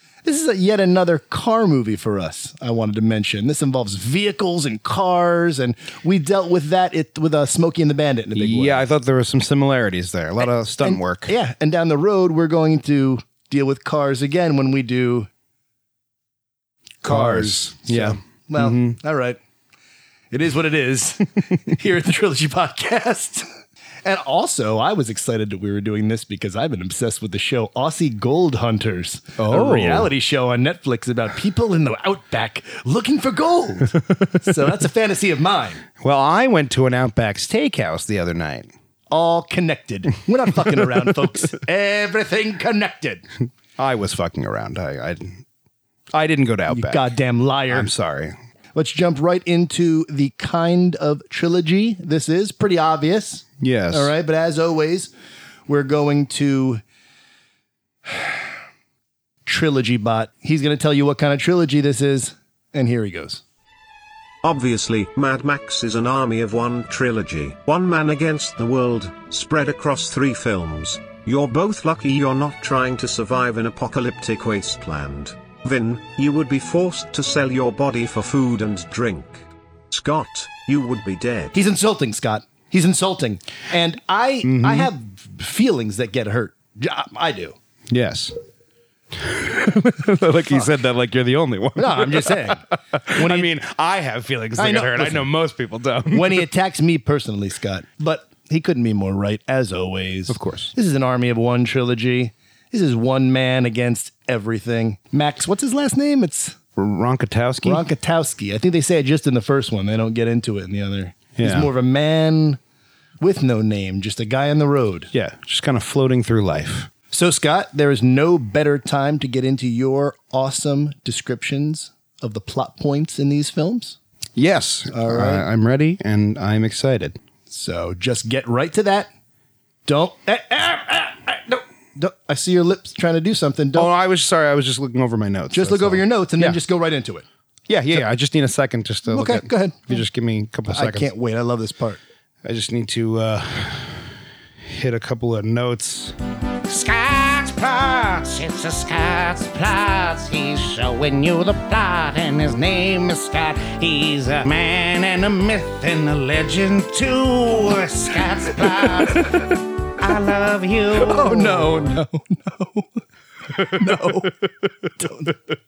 This is a, yet another car movie for us. I wanted to mention this involves vehicles and cars, and we dealt with that it with uh, Smokey and the Bandit in a big way. yeah, I thought there were some similarities there. A lot of stunt And- work. Yeah, and down the road we're going to deal with cars again when we do So, Yeah. Mm-hmm. well, all right. It is what it is here at the Trilogy Podcast. And also, I was excited that we were doing this because I've been obsessed with the show Aussie Gold Hunters, Oh. a reality show on Netflix about people in the outback looking for gold. so that's a fantasy of mine. Well, I went to an Outback Steakhouse the other night. All connected. We're not fucking around, folks. Everything connected. I was fucking around. I I, I didn't go to You Outback. goddamn liar. I'm sorry. Let's jump right into the kind of trilogy this is. Pretty obvious. Yes. All right. But as always, we're going to Trilogy Bot. He's going to tell you what kind of trilogy this is. And here he goes. Obviously, Mad Max is an army of one trilogy. One man against the world, spread across three films. You're both lucky you're not trying to survive an apocalyptic wasteland. Vin, you would be forced to sell your body for food and drink. Scott, you would be dead. He's insulting, Scott. He's insulting. And I Mm-hmm. I have feelings that get hurt. I- I do. Yes. like you said that like you're the only one. No, I'm just saying. When I mean, I have feelings that I I know- hurt. listen. I know most people don't. when he attacks me personally, Scott. But he couldn't be more right, as always. Of course. This is an Army of One trilogy. This is one man against everything. Max, what's his last name? It's Ronkatowski. Ronkatowski. I think they say it just in the first one. They don't get into it in the other. Yeah. He's more of a man with no name, just a guy on the road. yeah, just kind of floating through life. So, Scott, there is no better time to get into your awesome descriptions of the plot points in these films. Yes. All right. I'm ready and I'm excited. So just get right to that. Don't. eh, eh, eh, eh, no, don't- I see your lips trying to do something. Don't. Oh, I was sorry. I was just looking over my notes. just that's look over all. your notes and then Yeah. just go right into it. Yeah, yeah, yeah. I just need a second just to look Okay, at- go ahead. If you just give me a couple seconds. I can't wait. I love this part. I just need to uh, hit a couple of notes. Scott's parts. It's a Scott's plots. He's showing you the plot, and his name is Scott. He's a man and a myth and a legend too. Scott's plots. I love you. Oh no, no, no. no. Don't.